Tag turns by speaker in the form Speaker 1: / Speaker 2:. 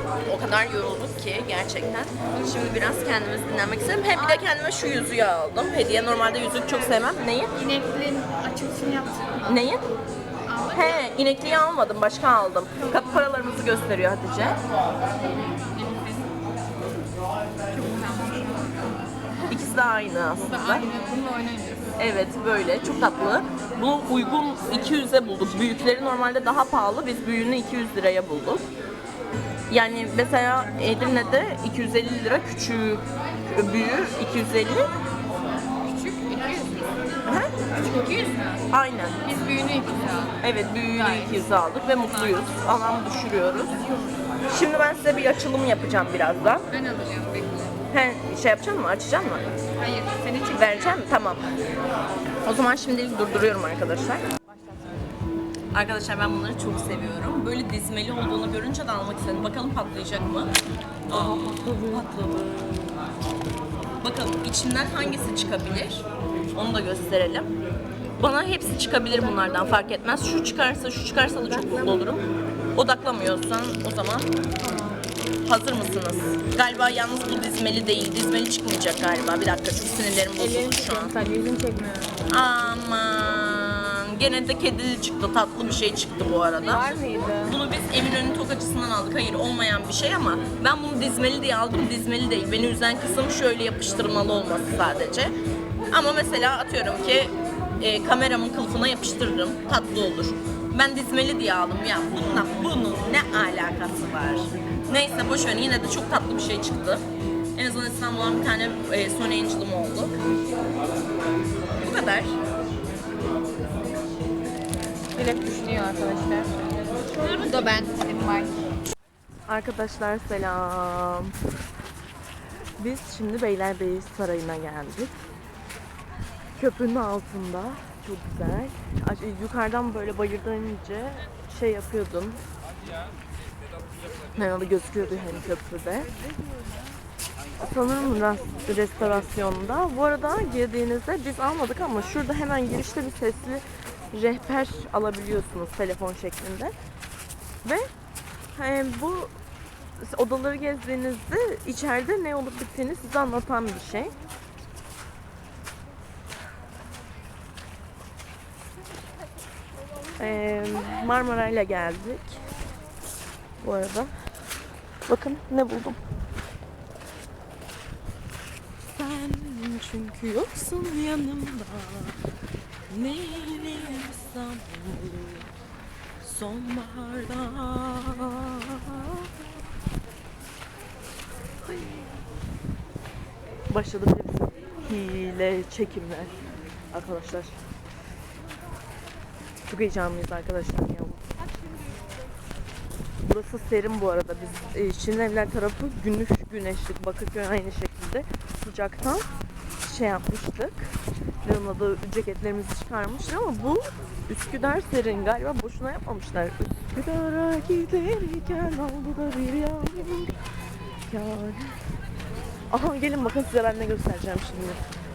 Speaker 1: o kadar yorulduk ki gerçekten. Şimdi biraz kendimizi dinlenmek istedim. Hem bir de kendime şu yüzüğü aldım. Hediye normalde yüzük çok sevmem. Neyi?
Speaker 2: İneklerin açılışını yaptık.
Speaker 1: Neyi? He, inekliği almadım, başka aldım. Kapı paralarımızı gösteriyor Hatice. İkisi de aynı aslında.
Speaker 2: aynı. Bununla.
Speaker 1: Evet böyle çok tatlı. Bunu uygun 200'e bulduk. Büyükleri normalde daha pahalı. Biz büyüğünü 200 liraya bulduk. Yani mesela Edirne'de 250 lira küçüğü, büyüğü 250.
Speaker 2: Küçük 200 mü?
Speaker 1: Hı?
Speaker 2: Küçük 200 mü?
Speaker 1: Aynen.
Speaker 2: Biz büyüğünü 200 aldık.
Speaker 1: Evet büyüğünü 200 aldık ve mutluyuz. Alan düşürüyoruz. Şimdi ben size bir açılım yapacağım birazdan.
Speaker 2: Ben alacağım.
Speaker 1: He, şey yapacak mı? Açacak mı?
Speaker 2: Hayır seni çek.
Speaker 1: Vereceğim mi? Tamam. O zaman şimdilik durduruyorum arkadaşlar. Arkadaşlar ben bunları çok seviyorum. Böyle dizmeli olduğunu görünce de almak istedim. Bakalım patlayacak mı? Aa, patladı. Patladı. Bakalım içinden hangisi çıkabilir? Onu da gösterelim. Bana hepsi çıkabilir bunlardan fark etmez. Şu çıkarsa şu çıkarsa da çok mutlu olurum. Odaklamıyorsan o zaman hazır mısınız? Galiba yalnız bu dizmeli değil. Dizmeli çıkmayacak galiba. Bir dakika çok sinirlerim bozuldu şu an.
Speaker 2: Sen çekmiyor.
Speaker 1: Aman. Gene de kedili çıktı. Tatlı bir şey çıktı bu arada.
Speaker 2: Var mıydı?
Speaker 1: Bunu biz Eminönü tokacısından aldık. Hayır olmayan bir şey ama ben bunu dizmeli diye aldım. Dizmeli değil. Beni üzen kısım şöyle yapıştırmalı olması sadece. Ama mesela atıyorum ki e, kameramın kılıfına yapıştırırım. Tatlı olur. Ben dizmeli diye aldım. Ya bununla bunun ne alakası var? Neyse boş verin. Yine de çok tatlı bir şey çıktı. En azından İstanbul'dan bir tane e, Sony Angel'ım oldu. Bu kadar.
Speaker 2: Dilek düşünüyor arkadaşlar. Bu da ben.
Speaker 1: Arkadaşlar selam. Biz şimdi Beylerbeyi Sarayı'na geldik. Köprünün altında. Çok güzel. Aş- Yukarıdan böyle bayırdan inince şey yapıyordum. Merhaba gözüküyordu hani köprüde. Sanırım ras- restorasyonda. Bu arada girdiğinizde biz almadık ama şurada hemen girişte bir sesli rehber alabiliyorsunuz telefon şeklinde. Ve e, bu odaları gezdiğinizde içeride ne olup bittiğini size anlatan bir şey. Ee, Marmaray'la geldik. Bu arada. Bakın ne buldum. Sen çünkü yoksun yanımda. Neyim İstanbul sonbaharda. Ay. Başladı hile çekimler arkadaşlar. Çok heyecanlıyız arkadaşlar ya. Burası serin bu arada. Biz e, Şirin Evler tarafı günüş güneşlik. Bakırköy aynı şekilde sıcaktan şey yapmıştık. Onun adı ceketlerimizi çıkarmıştık ama bu Üsküdar serin galiba boşuna yapmamışlar. Üsküdar'a giderken aldı da bir yağmur. Yani. Aha gelin bakın size ben ne göstereceğim şimdi.